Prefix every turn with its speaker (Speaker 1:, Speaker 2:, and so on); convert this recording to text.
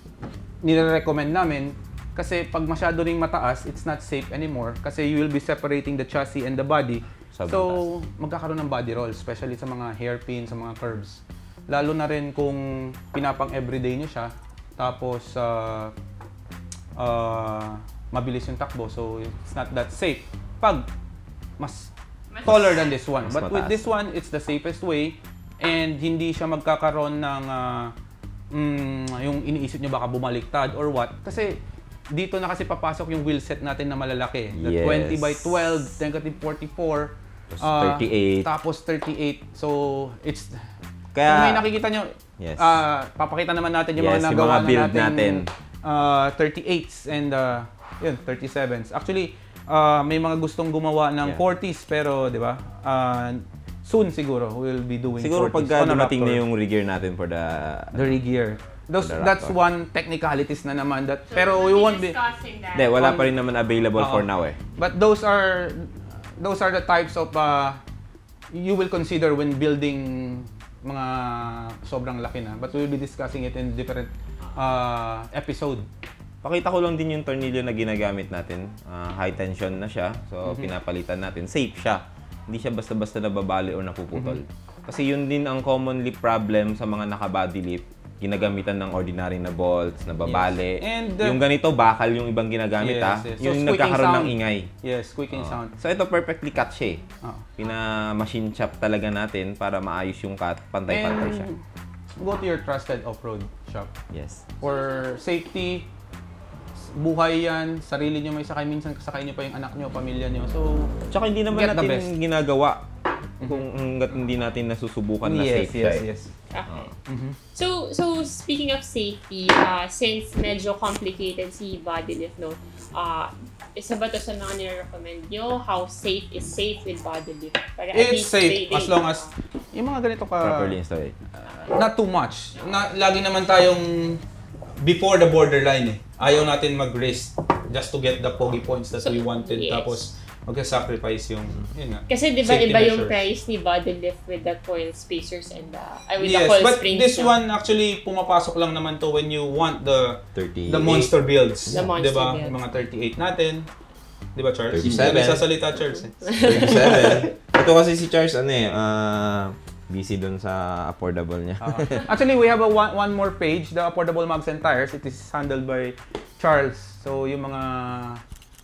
Speaker 1: nire-recommend namin kasi pag masyado ring mataas, it's not safe anymore kasi you will be separating the chassis and the body.
Speaker 2: Sobrang
Speaker 1: so, magkakaroon ng body roll, especially sa mga hairpin, sa mga curves. Lalo na rin kung pinapang everyday nyo siya, tapos uh, uh, mabilis yung takbo, so it's not that safe. Pag mas
Speaker 3: Mas-
Speaker 1: taller than this one.
Speaker 2: Mas
Speaker 1: But with
Speaker 2: mataas.
Speaker 1: this one, it's the safest way and hindi siya magkakaroon ng ah, mm, yung iniisip nyo baka bumaliktad or what. Kasi dito na kasi papasok yung wheel set natin na malalaki. The
Speaker 2: Yes.
Speaker 1: 20 by 12, negative 44,
Speaker 2: Tapos
Speaker 1: ah,
Speaker 2: 38.
Speaker 1: Tapos 38. So, it's...
Speaker 2: Kaya-
Speaker 1: kung may nakikita nyo,
Speaker 2: Yes.
Speaker 1: ah, papakita naman natin yung
Speaker 2: Yes,
Speaker 1: mga
Speaker 2: yung
Speaker 1: nagawa
Speaker 2: mga build
Speaker 1: na
Speaker 2: natin.
Speaker 1: ah, 38s and uh, yun, 37s. Actually, ah, may mga gustong gumawa ng
Speaker 2: Yeah.
Speaker 1: 40s pero, di ba? ah, soon siguro we'll be doing
Speaker 2: Siguro
Speaker 1: 40s
Speaker 2: pagka
Speaker 1: on a
Speaker 2: dumating na yung regear natin for the...
Speaker 1: the rig gear. Those,
Speaker 2: The
Speaker 1: that's one technicalities na naman that
Speaker 3: So,
Speaker 1: pero we
Speaker 3: we'll
Speaker 1: won't be
Speaker 3: that.
Speaker 2: Hindi, wala pa rin naman available for
Speaker 1: Oo.
Speaker 2: now eh.
Speaker 1: But those are those are the types of uh, you will consider when building mga sobrang laki na. But we will be discussing it in different uh, episode.
Speaker 2: Pakita ko lang din yung tornilyo na ginagamit natin. Ah, high tension na siya. So, pinapalitan natin. Safe siya. Hindi siya basta-basta nababali or napuputol. Kasi yun din ang commonly problem sa mga naka-body lip. Ginagamitan ng ordinary na bolts, nababali.
Speaker 1: Yes. And, uh,
Speaker 2: yung ganito, bakal yung ibang ginagamit
Speaker 1: Yes,
Speaker 2: ha.
Speaker 1: yes. So,
Speaker 2: Yung nagkakaroon ng
Speaker 1: sound.
Speaker 2: ingay.
Speaker 1: Yes, squeaking
Speaker 2: Oo.
Speaker 1: sound.
Speaker 2: So, ito perfectly cut siya eh.
Speaker 1: Oo.
Speaker 2: Pina-machine chop talaga natin para maayos yung cut. Pantay-pantay siya.
Speaker 1: Go to your trusted off-road shop.
Speaker 2: Yes.
Speaker 1: For safety, buhay yan, sarili nyo may sakay, minsan kasakay nyo pa yung anak nyo, pamilya nyo. So,
Speaker 2: Tsaka hindi naman
Speaker 1: Get the
Speaker 2: natin
Speaker 1: best. Mm-hmm.
Speaker 2: ginagawa kung hanggat hindi natin nasusubukan na
Speaker 1: yes,
Speaker 2: safe siya.
Speaker 1: yes,
Speaker 2: eh.
Speaker 1: yes.
Speaker 3: Okay.
Speaker 1: Mhm.
Speaker 3: So, so speaking of safety, uh, since medyo complicated si body lift, no, uh, isa ba to sa mga nire-recommend nyo? How safe is safe with body lift? Para at
Speaker 1: It's
Speaker 3: least
Speaker 1: safe
Speaker 3: they- they-
Speaker 1: as long as yung mga ganito ka
Speaker 2: Properly installed.
Speaker 1: not too much. Na, lagi naman tayong before the borderline eh. Ayaw natin mag-risk just to get the pogi points that we wanted.
Speaker 3: yes.
Speaker 1: Tapos magsa-sacrifice yung yun nga.
Speaker 3: Kasi di ba iba yung price ni body lift with the coil spacers and the, uh, with the
Speaker 1: Yes,
Speaker 3: coil
Speaker 1: but
Speaker 3: springs.
Speaker 1: this
Speaker 3: no?
Speaker 1: one actually pumapasok lang naman to when you want the
Speaker 2: 30.
Speaker 1: the monster builds.
Speaker 3: The monster
Speaker 1: 'Di ba?
Speaker 3: builds.
Speaker 1: Yung mga 38 natin. 'Di ba, Charles?
Speaker 2: 37.
Speaker 1: Hindi sasalita Charles. Eh.
Speaker 2: 37. Ito kasi si Charles, ano eh, ah, busy dun sa affordable niya.
Speaker 1: Uh, actually, we have a one, one more page, the affordable mugs and tires. It is handled by Charles. So, yung mga